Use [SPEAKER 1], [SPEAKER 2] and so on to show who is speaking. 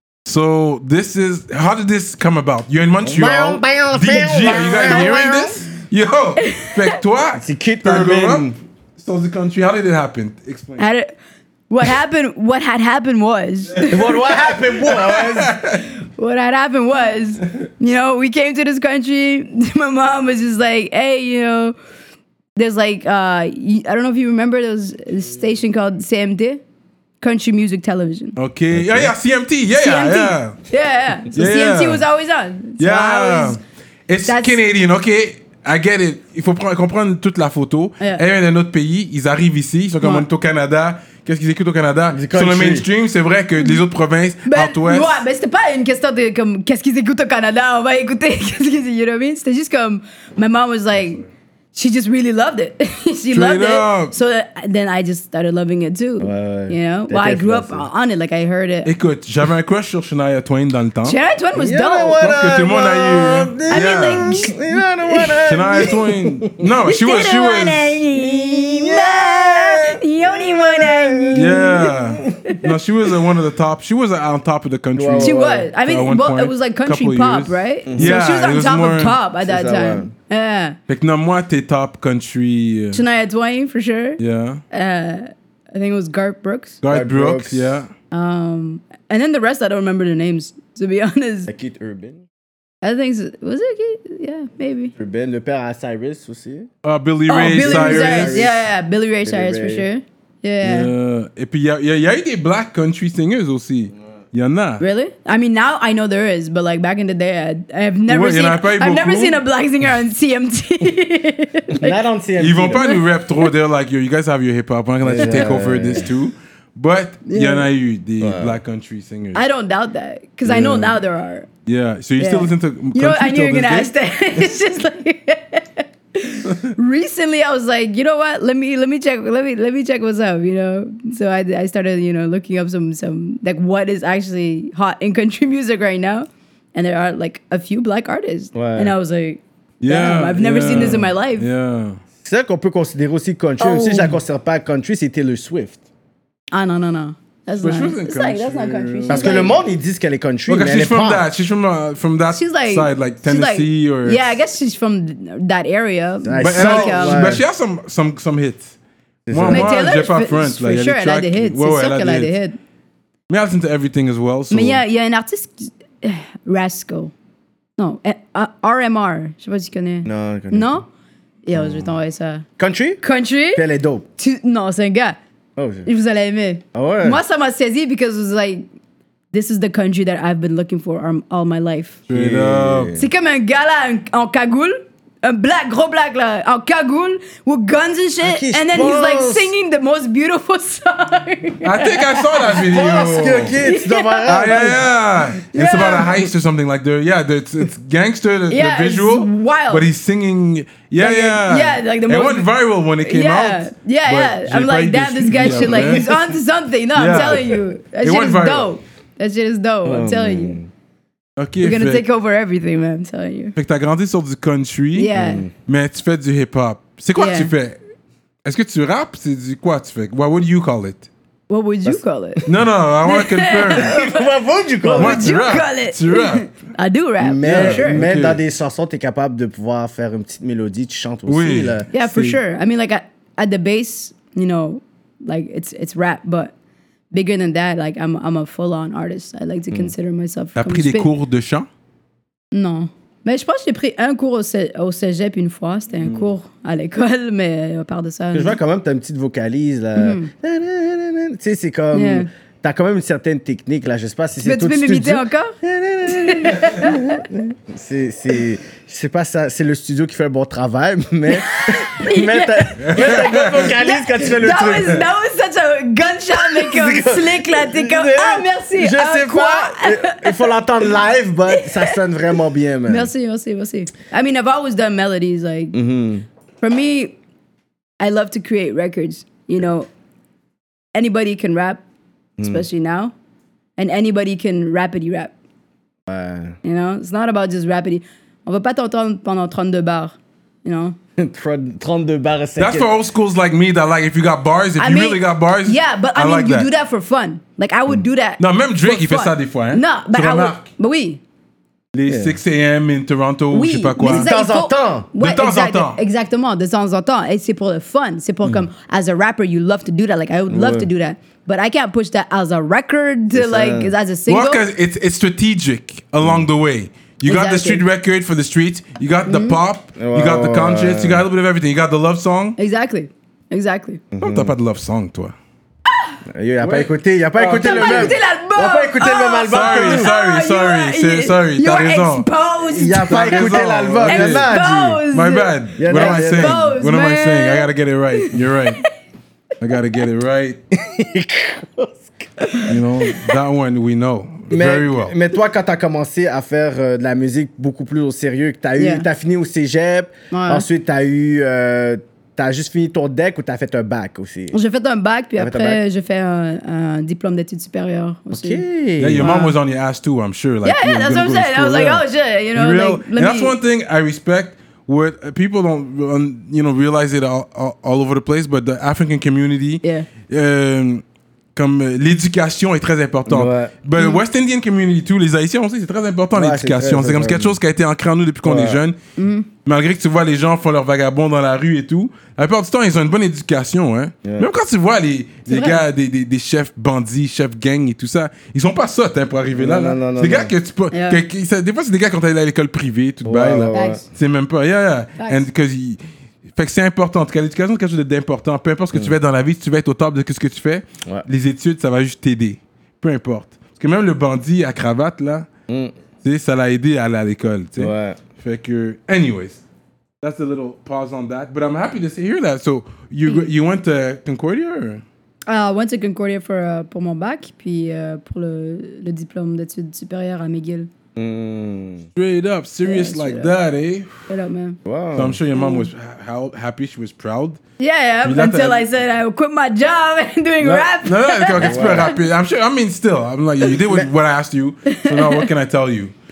[SPEAKER 1] So this is how did this come about? You're in Montreal.
[SPEAKER 2] Bow, bow,
[SPEAKER 1] DG,
[SPEAKER 2] bow,
[SPEAKER 1] are you guys
[SPEAKER 2] bow,
[SPEAKER 1] hearing
[SPEAKER 2] bow.
[SPEAKER 1] this? Yo, fait que toi,
[SPEAKER 2] C'est Kid
[SPEAKER 1] t'as grown
[SPEAKER 2] Urban.
[SPEAKER 1] up, So the country, how did it happen? Explain.
[SPEAKER 3] Had it, what happened? What had happened was.
[SPEAKER 2] What, what happened was
[SPEAKER 3] what had happened was, you know, we came to this country. My mom was just like, hey, you know, there's like, uh, y- I don't know if you remember, there was a station called CMD, Country Music Television.
[SPEAKER 1] Okay. Yeah, yeah, CMT. Yeah, yeah,
[SPEAKER 3] CMT.
[SPEAKER 1] yeah.
[SPEAKER 3] Yeah, yeah. So
[SPEAKER 1] Yeah.
[SPEAKER 3] CMT was always on. So I
[SPEAKER 1] Yeah.
[SPEAKER 3] was-
[SPEAKER 1] It's
[SPEAKER 3] That's-
[SPEAKER 1] Canadian, OK? I get it. Il faut prendre- comprendre toute la photo.
[SPEAKER 3] Yeah.
[SPEAKER 1] Elle vient d'un autre pays, ils arrivent ici, ils sont comme on
[SPEAKER 3] Ouais.
[SPEAKER 1] est au Canada. Qu'est-ce qu'ils écoutent au Canada? Sur
[SPEAKER 2] country.
[SPEAKER 1] le mainstream, c'est vrai que les autres provinces,
[SPEAKER 3] Ben,
[SPEAKER 1] Ouest,
[SPEAKER 3] ouais, mais c'était pas une question de comme qu'est-ce qu'ils écoutent au Canada, on va écouter qu'est-ce qu'ils you know what I mean? C'était juste comme my mom was like she just really loved it. she loved
[SPEAKER 1] up.
[SPEAKER 3] it. So that- then I just started loving it too.
[SPEAKER 2] ouais.
[SPEAKER 3] You know?
[SPEAKER 2] T'étais
[SPEAKER 3] Well, I grew up
[SPEAKER 2] influencée.
[SPEAKER 3] on it like I heard it.
[SPEAKER 1] écoute, j'avais un crush sur Shania Twain dans le temps.
[SPEAKER 3] Shania Twain was
[SPEAKER 2] You
[SPEAKER 3] dope.
[SPEAKER 2] know what
[SPEAKER 1] Parce que tout le monde a eu,
[SPEAKER 2] want.
[SPEAKER 1] hein. I mean,
[SPEAKER 3] Yeah. like-
[SPEAKER 2] You know what I
[SPEAKER 1] Shania Twain. No, she was, she
[SPEAKER 3] You don't wanna
[SPEAKER 1] was.
[SPEAKER 3] anymore. You only wanna-
[SPEAKER 1] Yeah. No, she was uh, one of the top. She was uh, on top of the country.
[SPEAKER 2] Wow.
[SPEAKER 3] She
[SPEAKER 2] Wow.
[SPEAKER 3] was. I
[SPEAKER 1] At one
[SPEAKER 3] mean, well, it
[SPEAKER 1] point,
[SPEAKER 3] was like
[SPEAKER 1] couple
[SPEAKER 3] country pop,
[SPEAKER 1] years.
[SPEAKER 3] right?
[SPEAKER 1] Yeah,
[SPEAKER 3] so she was
[SPEAKER 1] it
[SPEAKER 3] on
[SPEAKER 1] was
[SPEAKER 3] top
[SPEAKER 1] more-
[SPEAKER 3] of top at that
[SPEAKER 2] ça, ouais.
[SPEAKER 3] time. Yeah.
[SPEAKER 1] Fait que nomme-moi tes top country. euh,
[SPEAKER 3] Shania Twain for sure.
[SPEAKER 1] yeah.
[SPEAKER 3] I think it was Garth Brooks.
[SPEAKER 1] Garth
[SPEAKER 2] Garth
[SPEAKER 1] Brooks,
[SPEAKER 2] Brooks.
[SPEAKER 1] yeah.
[SPEAKER 3] Um, and then the rest, I don't remember the names. To be honest,
[SPEAKER 2] Like Keith Urban.
[SPEAKER 3] I think so- was it? Keith? Yeah, maybe.
[SPEAKER 2] Urban, le père à Cyrus aussi.
[SPEAKER 1] Ah, Billy
[SPEAKER 3] oh,
[SPEAKER 1] Ray
[SPEAKER 3] Billy
[SPEAKER 1] Cyrus.
[SPEAKER 3] Ray Cyrus. Yeah, yeah, Billy Ray Cyrus for
[SPEAKER 2] Ray.
[SPEAKER 3] sure. Yeah.
[SPEAKER 1] Euh, et puis, il y, a- il y a- il y a eu des black country singers aussi. Il y en a.
[SPEAKER 3] Really? I mean, now I know there is, but like back in the day, I, I have never
[SPEAKER 1] Ouais, il y en a
[SPEAKER 3] seen.
[SPEAKER 1] pas eu
[SPEAKER 3] I've never
[SPEAKER 1] beaucoup.
[SPEAKER 3] seen a black singer on CMT.
[SPEAKER 2] Not on CMT.
[SPEAKER 1] Ils vont
[SPEAKER 2] là.
[SPEAKER 1] pas nous rap trop. They're like, yo, you guys have your hip hop. I'm gonna let you take
[SPEAKER 2] Yeah.
[SPEAKER 1] over this too. But il y en a eu des black country singers.
[SPEAKER 3] I don't doubt that because I know
[SPEAKER 1] Yeah.
[SPEAKER 3] now there are.
[SPEAKER 1] Yeah. So you still
[SPEAKER 3] Yeah.
[SPEAKER 1] listen to country
[SPEAKER 3] You know, I knew you
[SPEAKER 1] till
[SPEAKER 3] were gonna
[SPEAKER 1] this
[SPEAKER 3] ask
[SPEAKER 1] day?
[SPEAKER 3] that. it's just like recently, I was like, you know what? Let me let me check. Let me let me check what's up. You know, so I, I started you know looking up some some like what is actually hot in country music right now, and there are like a few black artists,
[SPEAKER 2] Wow.
[SPEAKER 3] and I was like,
[SPEAKER 1] Yeah.
[SPEAKER 3] damn, Um, I've never seen this in my
[SPEAKER 1] yeah,
[SPEAKER 3] life.
[SPEAKER 1] Yeah.
[SPEAKER 2] C'est ça qu'on peut considérer aussi country. Même si
[SPEAKER 3] Oh.
[SPEAKER 2] je la considère pas country, c'est Taylor Swift.
[SPEAKER 3] Ah no no no, that's
[SPEAKER 1] But
[SPEAKER 3] not.
[SPEAKER 1] she was in
[SPEAKER 3] It's like that's not
[SPEAKER 1] country.
[SPEAKER 3] country. She's
[SPEAKER 2] Parce que
[SPEAKER 3] like-
[SPEAKER 2] le monde, ils disent qu'elle est country,
[SPEAKER 1] Look,
[SPEAKER 2] mais elle
[SPEAKER 1] she's
[SPEAKER 2] est
[SPEAKER 1] from
[SPEAKER 2] pop.
[SPEAKER 1] that. She's from uh, from that
[SPEAKER 3] She's like
[SPEAKER 1] side, like
[SPEAKER 3] she's like-
[SPEAKER 1] Tennessee or
[SPEAKER 3] yeah, I guess she's from that area.
[SPEAKER 2] I
[SPEAKER 1] But,
[SPEAKER 2] saw
[SPEAKER 1] and I-
[SPEAKER 3] like, um,
[SPEAKER 2] ouais.
[SPEAKER 1] but she has some some some hits. Moi,
[SPEAKER 2] ça.
[SPEAKER 3] Mais
[SPEAKER 1] moi,
[SPEAKER 3] Taylor,
[SPEAKER 1] j'ai pas
[SPEAKER 3] for-
[SPEAKER 1] front.
[SPEAKER 3] for sure, elle a des hits. C'est sûr qu'elle a des hits.
[SPEAKER 1] I listen to everything as well. So.
[SPEAKER 3] Mais il y a, il y a un artiste, qui- euh, Rascal. Non, euh, euh, RMR. Je sais pas si tu connais.
[SPEAKER 2] Non, je connais
[SPEAKER 3] Non? Yo, je vais t'envoyer ça.
[SPEAKER 2] Country? Puis
[SPEAKER 3] Country?
[SPEAKER 2] elle est dope.
[SPEAKER 3] Tu- Non, c'est un gars.
[SPEAKER 2] Oh, je-
[SPEAKER 3] Et Vous allez aimer.
[SPEAKER 2] Ah ouais?
[SPEAKER 3] Moi, ça m'a saisi because it was like, this is the country that I've been looking for um, all my life.
[SPEAKER 1] Straight up.
[SPEAKER 3] C'est comme un gars là en, en cagoule, un black, gros black là, en cagoule, with guns and shit,
[SPEAKER 2] Ok, je
[SPEAKER 3] and then he's like
[SPEAKER 2] pense.
[SPEAKER 3] singing the most beautiful song.
[SPEAKER 1] I think I saw that video.
[SPEAKER 2] Parce que, ok, tu dois
[SPEAKER 1] Ah,
[SPEAKER 2] voir.
[SPEAKER 1] yeah, yeah. It's
[SPEAKER 3] Yeah.
[SPEAKER 1] about a heist or something like that. Yeah, the, it's, it's gangster, the, the
[SPEAKER 3] Yeah, it's
[SPEAKER 1] visual.
[SPEAKER 3] wild.
[SPEAKER 1] But he's singing. Yeah,
[SPEAKER 3] Like,
[SPEAKER 1] yeah.
[SPEAKER 3] yeah, like the
[SPEAKER 1] It
[SPEAKER 3] most-
[SPEAKER 1] went viral when it came
[SPEAKER 3] yeah,
[SPEAKER 1] out.
[SPEAKER 3] yeah,
[SPEAKER 1] but
[SPEAKER 3] yeah. I'm
[SPEAKER 1] j'ai pas eu
[SPEAKER 3] like,
[SPEAKER 1] de
[SPEAKER 3] damn, this guy
[SPEAKER 1] suivi
[SPEAKER 3] should like,
[SPEAKER 1] après.
[SPEAKER 3] he's on to something. No,
[SPEAKER 1] Yeah.
[SPEAKER 3] I'm telling you, that
[SPEAKER 1] It
[SPEAKER 3] shit
[SPEAKER 1] went
[SPEAKER 3] is
[SPEAKER 1] viral. Oh,
[SPEAKER 3] dope. That shit is dope. I'm telling you,
[SPEAKER 1] Ok,
[SPEAKER 3] you're gonna
[SPEAKER 1] fait,
[SPEAKER 3] take over everything, man. I'm telling you.
[SPEAKER 1] fait que t'as grandi sur du country,
[SPEAKER 3] Yeah. Mm.
[SPEAKER 1] mais tu fais du hip-hop. C'est quoi
[SPEAKER 3] Yeah.
[SPEAKER 1] que tu fais? Est-ce que tu rappes? C'est du quoi tu fais? What would you call it?
[SPEAKER 3] What would you call it?
[SPEAKER 1] Non, non, I want to confirm.
[SPEAKER 2] Bravo, du coup.
[SPEAKER 1] Moi, tu
[SPEAKER 3] you
[SPEAKER 1] rappes.
[SPEAKER 3] call it?
[SPEAKER 1] Tu rappes.
[SPEAKER 3] I do rap.
[SPEAKER 2] Mais,
[SPEAKER 3] for sure.
[SPEAKER 2] mais
[SPEAKER 1] Ok.
[SPEAKER 2] dans des chansons, t'es capable de pouvoir faire une petite mélodie, tu chantes aussi.
[SPEAKER 1] Oui.
[SPEAKER 2] Là.
[SPEAKER 3] Yeah, for
[SPEAKER 2] C'est-
[SPEAKER 3] sure. I mean, like at, at the base, you know, like it's it's rap, but bigger than that, like I'm I'm a full on artist. I like to consider myself.
[SPEAKER 1] Mm. T'as
[SPEAKER 3] comme
[SPEAKER 1] pris des
[SPEAKER 3] spit-
[SPEAKER 1] cours de chant?
[SPEAKER 3] Non, mais je pense que j'ai pris un cours au, cé- au cégep une fois. C'était
[SPEAKER 1] Mm.
[SPEAKER 3] un cours à l'école, mais à part de ça.
[SPEAKER 2] Je
[SPEAKER 3] non.
[SPEAKER 2] vois quand même ta petite vocalise. là. Na, na, na, na. Tu sais, c'est comme.
[SPEAKER 3] Yeah.
[SPEAKER 2] T'as quand même une certaine technique, là. Je sais pas si
[SPEAKER 3] Tu peux-
[SPEAKER 2] c'est
[SPEAKER 3] tu
[SPEAKER 2] tout
[SPEAKER 3] peux m'imiter
[SPEAKER 2] studio.
[SPEAKER 3] encore?
[SPEAKER 2] C'est, c'est, je sais pas, ça, c'est le studio qui fait un bon travail, mais. mais t'as mais t'as une bonne vocalise quand tu fais le
[SPEAKER 3] That
[SPEAKER 2] truc.
[SPEAKER 3] was, that was such a gunshot, mais comme slick là, t'es comme ah merci.
[SPEAKER 2] Je
[SPEAKER 3] ah,
[SPEAKER 2] sais
[SPEAKER 3] quoi?
[SPEAKER 2] pas. euh, Il faut l'entendre live, mais ça sonne vraiment bien, man.
[SPEAKER 3] Merci, merci, merci. I mean, I've always done melodies. Like,
[SPEAKER 1] Mm-hmm.
[SPEAKER 3] for me, I love to create records. You know, anybody can rap,
[SPEAKER 1] Mm.
[SPEAKER 3] especially now, and anybody can rapidy rap. You know, it's not about just rapidy. On va pas t'entendre pendant 32 bars. You know,
[SPEAKER 2] 32 barres à
[SPEAKER 1] That's for old schools like me that like if you got bars, if
[SPEAKER 3] I
[SPEAKER 1] you
[SPEAKER 3] mean-
[SPEAKER 1] really got bars,
[SPEAKER 3] Yeah, but I, mean,
[SPEAKER 1] like
[SPEAKER 3] you
[SPEAKER 1] that. Mm.
[SPEAKER 3] do that for fun. Like, I would do that.
[SPEAKER 1] Non, même Drake,
[SPEAKER 3] for
[SPEAKER 1] il fait
[SPEAKER 3] fun.
[SPEAKER 1] ça des fois, hein.
[SPEAKER 3] Non,
[SPEAKER 1] Tu
[SPEAKER 3] but I would,
[SPEAKER 1] remarques?
[SPEAKER 3] but oui.
[SPEAKER 1] Les 6 a.m. in Toronto ou
[SPEAKER 3] Oui,
[SPEAKER 1] je sais pas quoi. hein?
[SPEAKER 3] mais c'est ça,
[SPEAKER 2] De temps
[SPEAKER 3] il
[SPEAKER 2] en
[SPEAKER 3] faut-
[SPEAKER 2] temps.
[SPEAKER 1] De temps en temps. Mm.
[SPEAKER 3] Exactement, de temps en temps. Et c'est pour le fun. C'est pour comme, as a rapper, you love to do that. Like, I would love
[SPEAKER 2] Ouais.
[SPEAKER 3] to do that. But I can't push that as a record, to, like, as a single.
[SPEAKER 1] Well, because it's, it's strategic along the way. You got the
[SPEAKER 3] Exactly. Mm-hmm.
[SPEAKER 1] street record for the streets. You got the pop. you got the
[SPEAKER 2] ouais,
[SPEAKER 1] conscience. You got a little bit of everything. You got the love song.
[SPEAKER 3] Exactly. Exactly.
[SPEAKER 1] Non, T'as pas de love song, toi.
[SPEAKER 2] Il a pas écouté, il a pas écouté
[SPEAKER 3] T'as
[SPEAKER 2] le
[SPEAKER 3] pas
[SPEAKER 2] même.
[SPEAKER 3] écouté l'album!
[SPEAKER 2] Il a pas écouté le même
[SPEAKER 3] Ah,
[SPEAKER 2] album que
[SPEAKER 1] Sorry,
[SPEAKER 2] nous.
[SPEAKER 1] sorry,
[SPEAKER 3] ah,
[SPEAKER 1] sorry,
[SPEAKER 3] you are-
[SPEAKER 1] c'est- sorry,
[SPEAKER 3] you
[SPEAKER 1] t'as
[SPEAKER 3] are
[SPEAKER 1] raison.
[SPEAKER 3] exposed.
[SPEAKER 2] Il a pas
[SPEAKER 1] T'as
[SPEAKER 2] écouté
[SPEAKER 1] raison,
[SPEAKER 2] l'album,
[SPEAKER 1] ouais.
[SPEAKER 2] le man.
[SPEAKER 3] Exposed.
[SPEAKER 1] My bad.
[SPEAKER 2] Yeah,
[SPEAKER 1] what am I
[SPEAKER 2] that's
[SPEAKER 1] saying?
[SPEAKER 3] exposed,
[SPEAKER 1] What am I
[SPEAKER 3] man.
[SPEAKER 1] saying? I gotta get it right. You're right. I gotta get it right. you know, that one we know very well.
[SPEAKER 2] mais toi, quand t'as commencé à faire euh, de la musique beaucoup plus au sérieux, que t'as eu,
[SPEAKER 3] Yeah.
[SPEAKER 2] t'as fini au cégep,
[SPEAKER 3] Ouais.
[SPEAKER 2] ensuite t'as eu, euh, t'as juste fini ton deck ou t'as fait un bac aussi.
[SPEAKER 3] J'ai fait un bac, puis
[SPEAKER 2] T'as fait un
[SPEAKER 3] après,
[SPEAKER 2] bac.
[SPEAKER 3] j'ai fait un, un diplôme d'études supérieures aussi.
[SPEAKER 1] yeah, your mom was on your ass too, I'm sure. Like, you
[SPEAKER 3] Yeah, yeah, that's
[SPEAKER 1] were
[SPEAKER 3] what I'm
[SPEAKER 1] gonna
[SPEAKER 3] saying.
[SPEAKER 1] go
[SPEAKER 3] I
[SPEAKER 1] to
[SPEAKER 3] was like,
[SPEAKER 1] school, yeah.
[SPEAKER 3] oh shit, you know,
[SPEAKER 1] You real-
[SPEAKER 3] like,
[SPEAKER 1] and
[SPEAKER 3] let
[SPEAKER 1] that's
[SPEAKER 3] me-
[SPEAKER 1] one thing I respect. What uh, people don't um, you know realize it all, all, all over the place, but the African community,
[SPEAKER 3] Yeah.
[SPEAKER 1] um, comme euh, l'éducation est très importante.
[SPEAKER 2] Ouais.
[SPEAKER 1] But West Indian community too, les Haïtiens, on sait c'est très important
[SPEAKER 2] Ouais,
[SPEAKER 1] l'éducation.
[SPEAKER 2] c'est très
[SPEAKER 1] C'est comme c'est
[SPEAKER 2] important.
[SPEAKER 1] quelque chose qui a été ancré en nous depuis qu'on
[SPEAKER 2] Ouais.
[SPEAKER 1] est jeune.
[SPEAKER 3] Mm.
[SPEAKER 1] Malgré que tu vois les gens font leur vagabond dans la rue et tout, la plupart du temps ils ont une bonne éducation. Hein. Même quand tu vois les, les
[SPEAKER 3] vrai.
[SPEAKER 1] gars, des, des, des chefs bandits, chefs gangs et tout ça, ils sont pas sottes hein, pour arriver là.
[SPEAKER 2] Non,
[SPEAKER 1] là.
[SPEAKER 2] non, non,
[SPEAKER 1] C'est des
[SPEAKER 2] non,
[SPEAKER 1] gars
[SPEAKER 2] non.
[SPEAKER 1] que tu peux.
[SPEAKER 3] Yeah.
[SPEAKER 1] que- qui- ça- des fois, c'est des gars quand t'es à l'école privée, tout le
[SPEAKER 2] Ouais,
[SPEAKER 1] bail, là.
[SPEAKER 2] ouais, ouais.
[SPEAKER 3] Facts.
[SPEAKER 1] C'est même pas. Yeah, yeah.
[SPEAKER 3] Facts.
[SPEAKER 1] And 'cause il- fait que c'est important. En tout cas, l'éducation, c'est quelque chose d'important. Peu importe ce que tu fais dans la vie, si tu vas être au top de ce que tu fais,
[SPEAKER 2] Mm. Ouais.
[SPEAKER 1] les études, ça va juste t'aider. Peu importe. Parce que même le bandit à cravate, là,
[SPEAKER 2] Mm.
[SPEAKER 1] tu sais, ça l'a aidé à aller à l'école. tu sais.
[SPEAKER 2] Ouais.
[SPEAKER 1] Fait que, anyways, that's a little pause on that. But I'm happy to hear that. So, you, you went to Concordia? or-
[SPEAKER 3] Ah, went to Concordia pour, euh, pour mon bac, puis euh, pour le, le diplôme d'études supérieures à McGill.
[SPEAKER 2] Mm.
[SPEAKER 1] Straight up, serious
[SPEAKER 3] straight
[SPEAKER 1] like
[SPEAKER 3] up.
[SPEAKER 1] that, eh?
[SPEAKER 3] Shut up, man.
[SPEAKER 2] Wow.
[SPEAKER 1] So I'm sure your mom was ha- how happy. She was proud.
[SPEAKER 3] Yeah,
[SPEAKER 1] Puis là,
[SPEAKER 3] yeah, until
[SPEAKER 1] t'as-
[SPEAKER 3] I said I would quit my job and doing
[SPEAKER 1] No,
[SPEAKER 3] rap.
[SPEAKER 1] No, no, okay, it's pretty happy. I'm sure. I mean, still, I'm like, you did what, what I asked you. So now, what can I tell you?